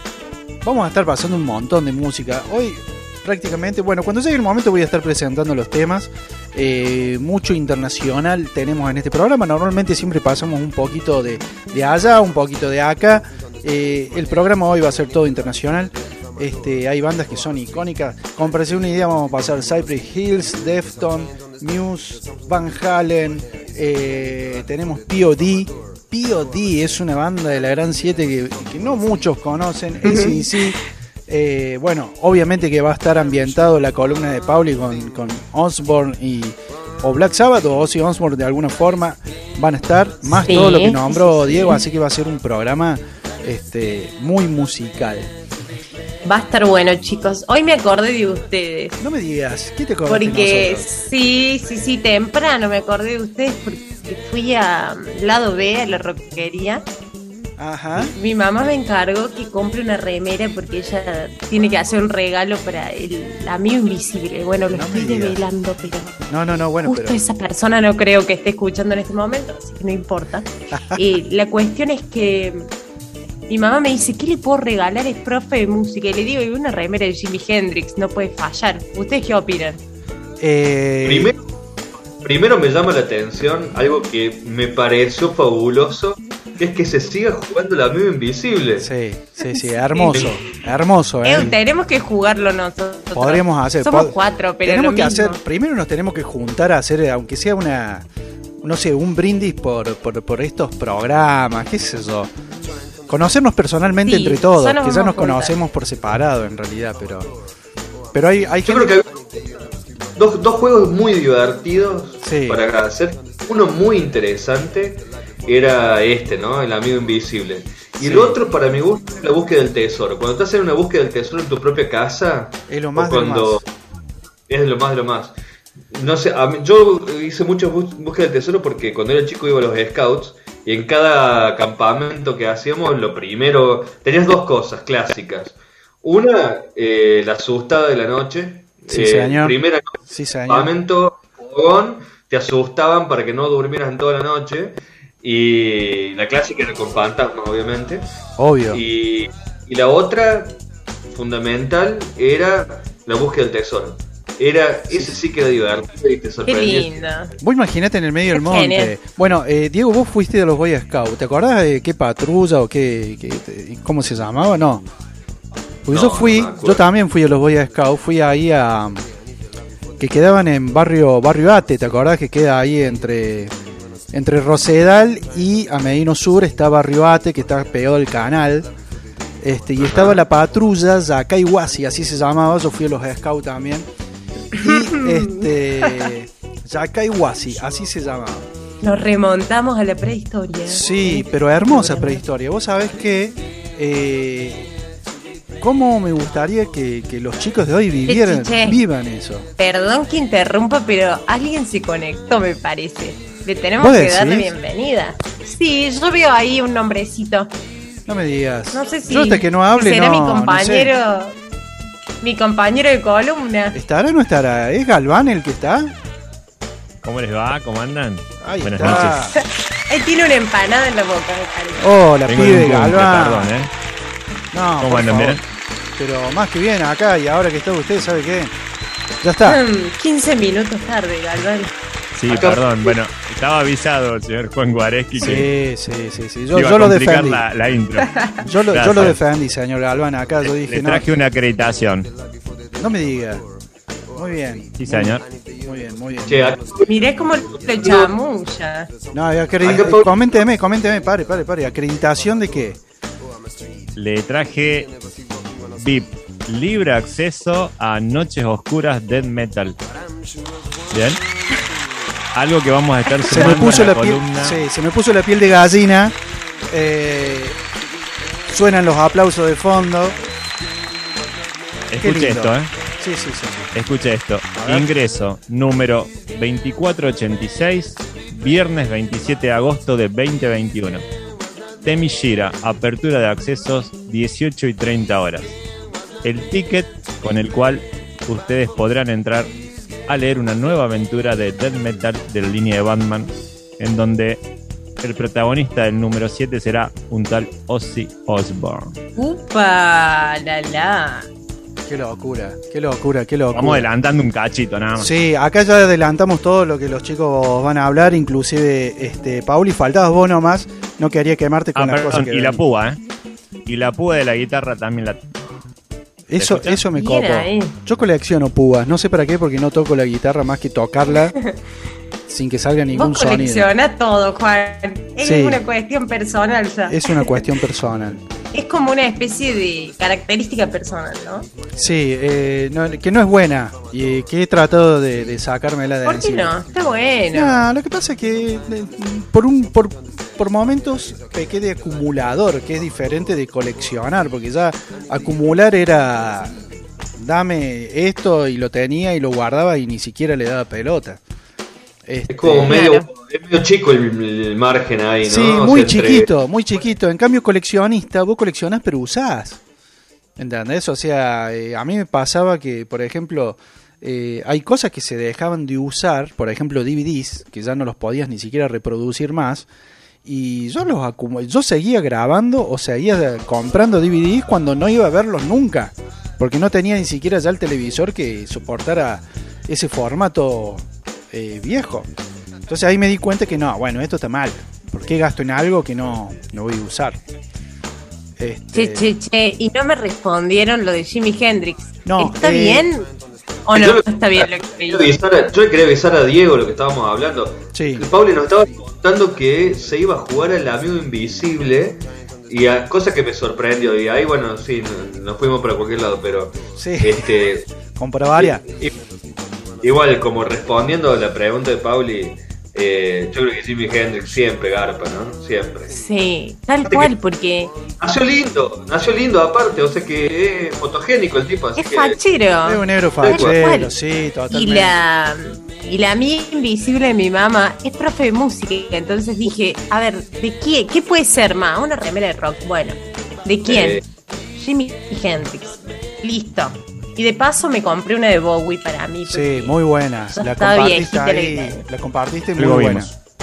vamos a estar pasando un montón de música. Hoy prácticamente, bueno, cuando llegue el momento voy a estar presentando los temas. Eh, mucho internacional tenemos en este programa. Normalmente siempre pasamos un poquito de, de allá, un poquito de acá. Eh, el programa hoy va a ser todo internacional. Este, hay bandas que son icónicas. Como para hacer una idea, vamos a pasar Cypress Hills, Defton, Muse, Van Halen. eh, tenemos POD. POD es una banda de la Gran 7 que, que no muchos conocen. ACDC. Eh, bueno, obviamente que va a estar ambientado la columna de Pauli con, con Osborne y o Black Sabbath o Ozzy Osbourne de alguna forma van a estar, más Sí, todo lo que nombró sí, sí. Diego, así que va a ser un programa este, muy musical. Va a estar bueno, chicos. Hoy me acordé de ustedes. No me digas, ¿qué te acordaste Porque nosotros? sí, sí, sí, temprano me acordé de ustedes porque fui a lado B, a la roquería. Ajá. Mi mamá me encargó que compre una remera porque ella tiene que hacer un regalo para el amigo invisible. Bueno, lo No estoy develando, pero No, no, no, bueno, justo pero. esa persona no creo que esté escuchando en este momento, así que no importa. Eh, la cuestión es que mi mamá me dice, ¿qué le puedo regalar? Es profe de música. Y le digo, y una remera de Jimi Hendrix, no puede fallar. ¿Ustedes qué opinan? Eh, Primero, primero me llama la atención algo que me pareció fabuloso, que es que se siga jugando la amigo invisible. Sí, sí, sí, hermoso. Hermoso, ¿eh? Eh, tenemos que jugarlo nosotros. Podríamos hacer. Somos pod- cuatro, pero Tenemos lo que mismo. hacer. Primero nos tenemos que juntar a hacer, aunque sea una. No sé, un brindis por, por, por estos programas, qué sé yo. Conocernos personalmente Sí, entre todos, ya que nos ya nos conocemos por separado en realidad, pero. Pero hay, hay Yo gente. creo que hay dos, dos juegos muy divertidos Sí. para hacer. Uno muy interesante era este, ¿no? El amigo invisible. Y el Sí. otro, para mi gusto, es la búsqueda del tesoro. Cuando estás en una búsqueda del tesoro en tu propia casa, Es lo más o de lo cuando más. es lo más de lo más. No sé, a mí- yo hice mucho bus- búsqueda del tesoro porque cuando era chico iba a los scouts y en cada campamento que hacíamos, lo primero, tenías dos cosas clásicas. Una, eh, la asustada de la noche. Sí, Eh, señor. Primera Sí, señor. campamento, fogón, te asustaban para que no durmieras en toda la noche. Y la clásica era con fantasmas, obviamente. Obvio. Y, y la otra, fundamental, era la búsqueda del tesoro. Era, ese sí que era divertido y te Qué sorprendía. lindo. Vos imaginate en el medio del monte. genial. Bueno, eh, Diego, vos fuiste de los Boy Scouts. ¿Te acordás de qué patrulla o qué, qué- cómo se llamaba? No. Porque No, yo fui, no yo también fui a los Boy Scouts. Fui ahí a que quedaban en barrio barrio Ate. ¿Te acordás que queda ahí entre entre Rosedal y a Medino Sur está barrio Ate que está pegado al canal. Este, y estaba la patrulla Yakaiwasi, así se llamaba. Yo fui a los Scouts también. Y este. Yakaiwasi, así se llamaba. Nos remontamos a la prehistoria. Sí, pero hermosa prehistoria. Vos sabés que. Eh, ¿Cómo me gustaría que, que los chicos de hoy vivieran, chiche. vivan eso? Perdón que interrumpa, pero alguien se conectó, me parece. Le tenemos ¿Vos que dar la bienvenida. Sí, yo veo ahí un nombrecito. No me digas. No sé si Yo hasta que no hable, será no, mi no sé. compañero. Mi compañero de columna. ¿Estará o no estará? ¿Es Galván el que está? ¿Cómo les va? ¿Cómo andan? Ahí Buenas está. noches. Él tiene una empanada en la boca, me parece. Hola, Tengo pibe Galván. perdón, ¿eh? No, ¿Cómo por andan? favor. ¿Bien? Pero más que bien acá y ahora que está usted, ¿sabe qué? Ya está. Mm, 15 minutos tarde, Galván. Sí, Acá- perdón. Bueno, estaba avisado el señor Juan Guareschi que Sí, sí, sí, sí. iba Yo, a lo defendí. la, la intro. Yo lo, yo lo defendí, señor Galván. Acá yo dije, Le no, traje una acreditación. no me diga. Muy bien. Sí, señor. Muy bien, muy bien. Che, Miré cómo lo chamulla. No, acredi- Acá por- coménteme, coménteme, pare, pare, pare. ¿Acreditación de qué? Le traje VIP, libre acceso a Noches Oscuras Dead Metal. Bien. Algo que vamos a estar Se me puso la, la piel, sí, se me puso la piel de gallina. Eh, suenan los aplausos de fondo. Escuche esto, ¿eh? Sí, sí, sí. sí. Escuche esto. Ingreso número 2486, viernes 27 de agosto de 2021. Temishira, apertura de accesos 18 y 30 horas. El ticket con el cual ustedes podrán entrar a leer una nueva aventura de death metal de la línea de Batman, en donde el protagonista del número 7 será un tal Ozzy Osbourne. Upa, la la. Qué locura, qué locura, qué locura. Vamos adelantando un cachito nada más. Sí, acá ya adelantamos todo lo que los chicos van a hablar, inclusive este Pauli, faltabas vos nomás, no quería quemarte con Ah, las cosas que y la púa, ¿eh? Y la púa de la guitarra también la... Eso, escuchás? eso me copo. ahí. Yo colecciono púas, no sé para qué, porque no toco la guitarra más que tocarla sin que salga ningún Vos sonido. todo, Juan. Es Sí. una cuestión personal ya. Es... Es una cuestión personal. como una especie de característica personal, ¿no? Sí, eh, no, que no es buena y que he tratado de, de sacármela de ¿Por qué encima. no? Está bueno. No, lo que pasa es que eh, por un por por momentos pequé de acumulador, que es diferente de coleccionar, porque ya acumular era dame esto y lo tenía y lo guardaba y ni siquiera le daba pelota. Es Este, como medio, Claro. es medio chico el, el margen ahí, ¿no? Sí, O muy entre- chiquito, muy chiquito. En cambio, coleccionista, vos coleccionás pero usás. ¿Entendés? O sea, eh, a mí me pasaba que, por ejemplo, eh, hay cosas que se dejaban de usar, por ejemplo, DVDs, que ya no los podías ni siquiera reproducir más. Y yo los yo seguía grabando o seguía comprando DVDs cuando no iba a verlos nunca. Porque no tenía ni siquiera ya el televisor que soportara ese formato eh, viejo. Entonces ahí me di cuenta que no, bueno, esto está mal. ¿Por qué gasto en algo que no, no voy a usar? Este, Che, che, che. Y no me respondieron lo de Jimi Hendrix. No, ¿Está eh, bien o Yo no lo- está bien lo que avisar a- yo le quería avisar a Diego lo que estábamos hablando. Sí. El Pablo nos estaba contando que se iba a jugar al amigo invisible y a, cosa que me sorprendió. Y ahí, bueno, sí, no- nos fuimos para cualquier lado, pero. Sí. Este, compra varias. Igual, como respondiendo a la pregunta de Pauli, eh, yo creo que Jimi Hendrix siempre garpa, ¿no? Siempre. Sí, tal cual, porque Nació lindo, nació lindo aparte, o sea que es fotogénico el tipo, así es que. Es fachero. un negro fachero, sí, Y totalmente. la, y la amiga invisible de mi mamá es profe de música. Entonces dije, a ver, ¿de quién? ¿Qué puede ser más? Una remera de rock. Bueno, ¿de quién? Eh. Jimi Hendrix. Listo. Y de paso me compré una de Bowie para mí. Sí, muy buena. La compartiste ahí. La compartiste muy buena. vimos.